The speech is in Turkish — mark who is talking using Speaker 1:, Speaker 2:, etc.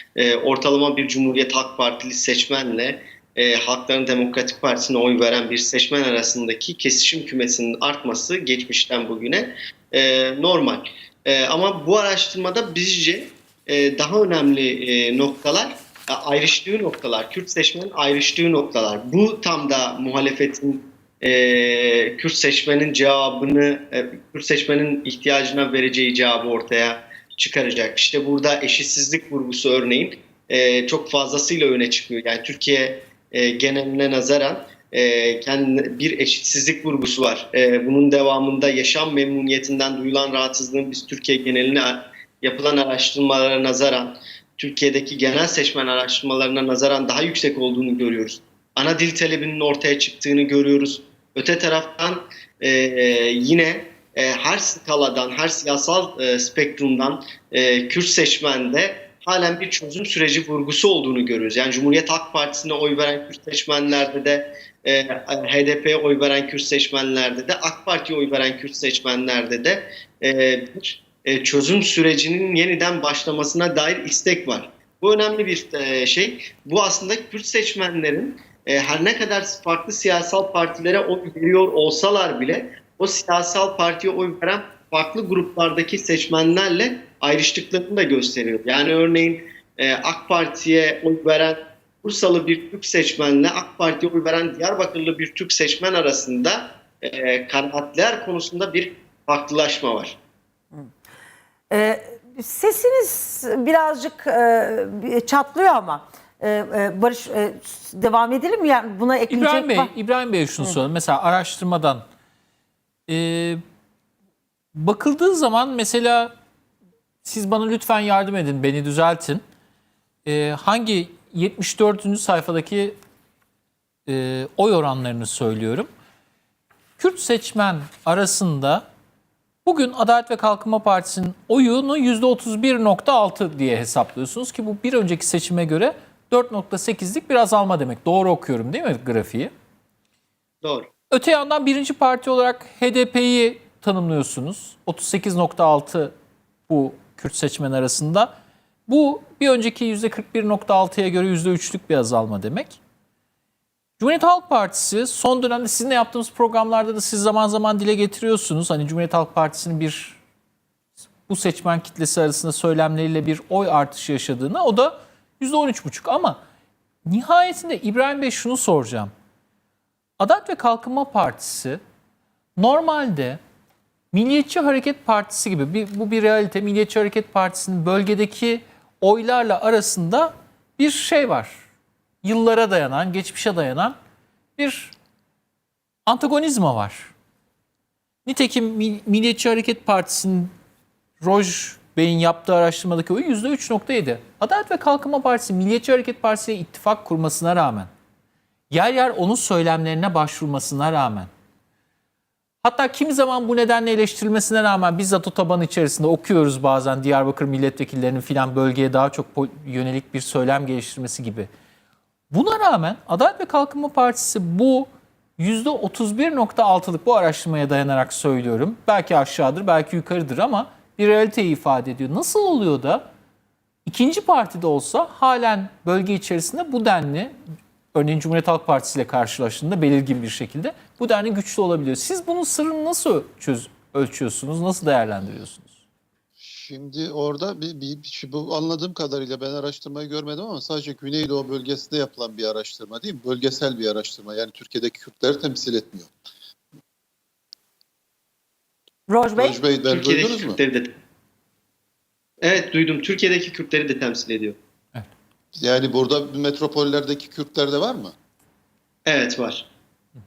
Speaker 1: e, ortalama bir Cumhuriyet Halk Partili seçmenle e, Halkların Demokratik Partisi'ne oy veren bir seçmen arasındaki kesişim kümesinin artması geçmişten bugüne e, normal. E, ama bu araştırmada bizce e, daha önemli e, noktalar ayrıştığı noktalar, Kürt seçmenin ayrıştığı noktalar. Bu tam da muhalefetin e, Kürt seçmenin cevabını, e, Kürt seçmenin ihtiyacına vereceği cevabı ortaya çıkaracak. İşte burada eşitsizlik vurgusu örneğin e, çok fazlasıyla öne çıkıyor. Yani Türkiye e, geneline nazaran e, kendi bir eşitsizlik vurgusu var. E, bunun devamında yaşam memnuniyetinden duyulan rahatsızlığın biz Türkiye geneline yapılan araştırmalara nazaran Türkiye'deki genel seçmen araştırmalarına nazaran daha yüksek olduğunu görüyoruz. Ana dil talebinin ortaya çıktığını görüyoruz. Öte taraftan e, yine e, her skaladan, her siyasal e, spektrumdan e, Kürt seçmende halen bir çözüm süreci vurgusu olduğunu görüyoruz. Yani Cumhuriyet Halk Partisi'ne oy veren Kürt seçmenlerde de e, HDP'ye oy veren Kürt seçmenlerde de AK Parti'ye oy veren Kürt seçmenlerde de e, bir e, çözüm sürecinin yeniden başlamasına dair istek var. Bu önemli bir e, şey. Bu aslında Kürt seçmenlerin e, her ne kadar farklı siyasal partilere oy veriyor olsalar bile o siyasal partiye oy veren farklı gruplardaki seçmenlerle ayrıştıklarını da gösteriyor. Yani örneğin AK Parti'ye oy veren Bursalı bir Türk seçmenle AK Parti'ye oy veren Diyarbakırlı bir Türk seçmen arasında e, kanaatler konusunda bir farklılaşma var.
Speaker 2: Ee, sesiniz birazcık e, çatlıyor ama e, e, Barış e, devam edelim mi? Yani buna ekleyecek
Speaker 3: İbrahim Bey,
Speaker 2: var-
Speaker 3: İbrahim Bey şunu soralım. Mesela araştırmadan e, bakıldığı zaman mesela siz bana lütfen yardım edin, beni düzeltin. E, hangi 74. sayfadaki e, oy oranlarını söylüyorum. Kürt seçmen arasında bugün Adalet ve Kalkınma Partisi'nin oyunu %31.6 diye hesaplıyorsunuz ki bu bir önceki seçime göre 4.8'lik bir azalma demek. Doğru okuyorum değil mi grafiği?
Speaker 1: Doğru.
Speaker 3: Öte yandan birinci parti olarak HDP'yi tanımlıyorsunuz. 38.6 bu Kürt seçmen arasında. Bu bir önceki %41.6'ya göre %3'lük bir azalma demek. Cumhuriyet Halk Partisi son dönemde sizinle yaptığımız programlarda da siz zaman zaman dile getiriyorsunuz. Hani Cumhuriyet Halk Partisi'nin bir bu seçmen kitlesi arasında söylemleriyle bir oy artışı yaşadığını o da %13,5 ama nihayetinde İbrahim Bey şunu soracağım. Adalet ve Kalkınma Partisi normalde Milliyetçi Hareket Partisi gibi bir, bu bir realite. Milliyetçi Hareket Partisi'nin bölgedeki oylarla arasında bir şey var. Yıllara dayanan, geçmişe dayanan bir antagonizma var. Nitekim Mi- Milliyetçi Hareket Partisi'nin Roj Bey'in yaptığı araştırmadaki oyu %3.7. Adalet ve Kalkınma Partisi, Milliyetçi Hareket Partisi ile ittifak kurmasına rağmen, yer yer onun söylemlerine başvurmasına rağmen, hatta kimi zaman bu nedenle eleştirilmesine rağmen bizzat o taban içerisinde okuyoruz bazen Diyarbakır milletvekillerinin filan bölgeye daha çok yönelik bir söylem geliştirmesi gibi. Buna rağmen Adalet ve Kalkınma Partisi bu %31.6'lık bu araştırmaya dayanarak söylüyorum. Belki aşağıdır, belki yukarıdır ama bir realiteyi ifade ediyor. Nasıl oluyor da ikinci partide olsa halen bölge içerisinde bu denli örneğin Cumhuriyet Halk Partisi ile karşılaştığında belirgin bir şekilde bu denli güçlü olabiliyor. Siz bunun sırrını nasıl çöz, ölçüyorsunuz, nasıl değerlendiriyorsunuz?
Speaker 4: Şimdi orada bir, bir, bir- bu anladığım kadarıyla ben araştırmayı görmedim ama sadece Güneydoğu bölgesinde yapılan bir araştırma değil mi? Bölgesel bir araştırma. Yani Türkiye'deki Kürtleri temsil etmiyor.
Speaker 2: Roj Bey.
Speaker 4: Roj Bey, ben
Speaker 1: Türkiye'deki
Speaker 4: duydunuz mu?
Speaker 1: Kürtleri de Evet duydum. Türkiye'deki Kürtleri de temsil ediyor.
Speaker 4: Yani burada metropollerdeki Kürtler de var mı?
Speaker 1: Evet var.